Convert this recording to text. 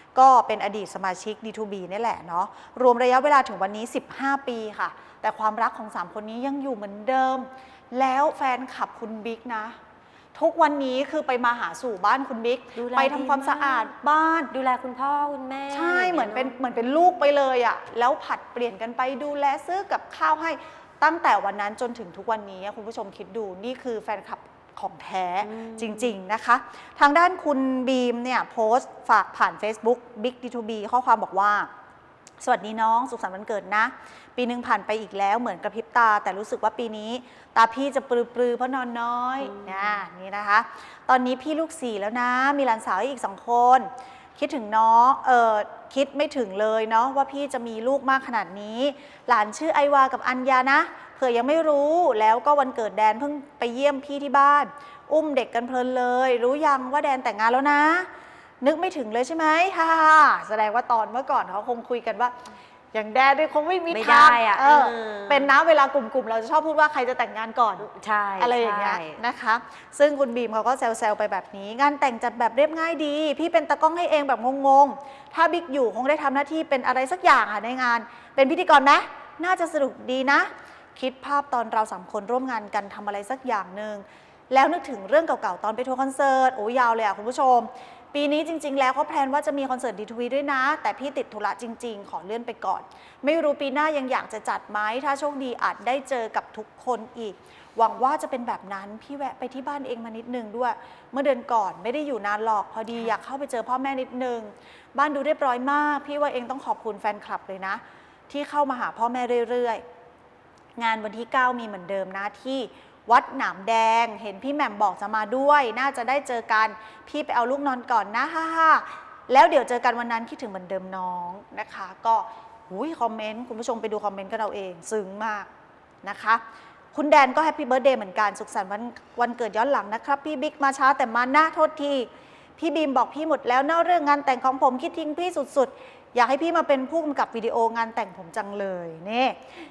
ก็เป็นอดีตสมาชิก D2B นี่แหละเนาะรวมระยะเวลาถึงวันนี้ 15 ปีค่ะ แต่ความรักของ 3 คนนี้ยังอยู่เหมือนเดิม แล้วแฟนคลับคุณบิ๊กนะ ทุกวันนี้คือไปมาหาสู่บ้านคุณบิ๊กดูแลไปทำความดีมาก สะอาดบ้าน ดูแลคุณพ่อคุณแม่ใช่เหมือนเป็นเหมือนเป็นลูกไปเลยอะ่ะแล้วผัดเปลี่ยนกันไปดูแลซื้อกับข้าวให้ตั้งแต่วันนั้นจนถึงทุกวันนี้อะคุณผู้ชมคิดดูนี่คือแฟนคลับ ของแท้อืมจริง ๆ นะคะ ทางด้านคุณบีมเนี่ยโพสต์ฝากผ่าน Facebook Big D2B ข้อความบอกว่าสวัสดีน้อง สุขสันต์วันเกิดนะ ปีหนึ่งผ่านไปอีกแล้วเหมือนกระพริบตา แต่รู้สึกว่าปีนี้ ตาพี่จะปลือๆเพราะนอนน้อยอืมนะนี่นะคะ ตอนนี้พี่ลูกสี่แล้วนะ มีหลานสาวอีกสองคน คิดถึงน้องเออคิดไม่ถึงเลยเนาะว่าพี่จะมีลูกมากขนาดนี้ หลานชื่อไอวากับอัญญานะเผื่อยังไม่รู้แล้วก็วันเกิดแดนเพิ่งไปเยี่ยมพี่ที่บ้าน อุ้มเด็กกันเพลินเลย รู้ยังว่าแดนแต่งงานแล้วนะ นึกไม่ถึงเลยใช่ไหมฮ่าฮ่าแสดงว่าตอนเมื่อก่อนเขาคงคุยกันว่า อย่างแดนเนี่ยคงไม่มีไม่ทางได้อะเออเออเป็นนะเวลากลุ่มๆ เราจะชอบพูดว่าใครจะแต่งงานก่อน ใช่อะไรอย่างเงี้ยใช่ นะคะ ซึ่งคุณบีมเขาก็แซวๆไปแบบนี้ งานแต่งจัดแบบเรียบง่ายดี พี่เป็นตากล้องให้เองแบบงงๆ ถ้าบิ๊กอยู่คงได้ทำหน้าที่เป็นอะไรสักอย่างอะในงาน เป็นพิธีกรไหมน่าจะสนุกดีนะ คิดภาพตอนเราสามคนร่วมงานกันทำอะไรสักอย่างหนึ่งแล้วนึกถึงเรื่องเก่าๆ ตอนไปทัวร์คอนเสิร์ตโอ้ยาวเลยอะคุณผู้ชม ปีนี้จริง ๆ แล้วเขาแพลนว่าจะมีคอนเสิร์ตดีทวีด้วยนะ แต่พี่ติดธุระจริง ๆ ขอเลื่อนไปก่อน ไม่รู้ปีหน้ายังอยากจะจัดไหมถ้าโชคดีอาจได้เจอกับทุกคนอีก หวังว่าจะเป็นแบบนั้นพี่แวะไปที่บ้านเองมานิดนึงด้วย เมื่อเดือนก่อนไม่ได้อยู่นานหรอกพอดีอยากเข้าไปเจอพ่อแม่นิดนึง บ้านดูเรียบร้อยมาก พี่ว่าเองต้องขอบคุณแฟนคลับเลยนะ ที่เข้ามาหาพ่อแม่เรื่อยๆงานวันที่ 9 มีเหมือนเดิมนะที่ วัดหนามแดง เห็นพี่แหม่มบอกจะมาด้วย น่าจะได้เจอกัน พี่ไปเอาลูกนอนก่อนนะฮ่าฮ่าแล้วเดี๋ยวเจอกันวันนั้นคิดถึงเหมือนเดิมน้องนะคะ ก็หุยคอมเมนต์คุณผู้ชมไปดูคอมเมนต์กันเอาเองซึ้งมากนะคะ คุณแดนก็แฮปปี้เบิร์ดเดย์เหมือนกัน สุขสันต์วันวันเกิดย้อนหลังนะครับ พี่บิ๊กมาช้าแต่มาหน้าโทษที พี่บีมบอกพี่หมดแล้วเน่าเรื่องงานแต่งของผมคิดทิ้งพี่สุดๆ อยากให้พี่มาเป็นผู้กำกับวิดีโองานแต่งผมจังเลยนี่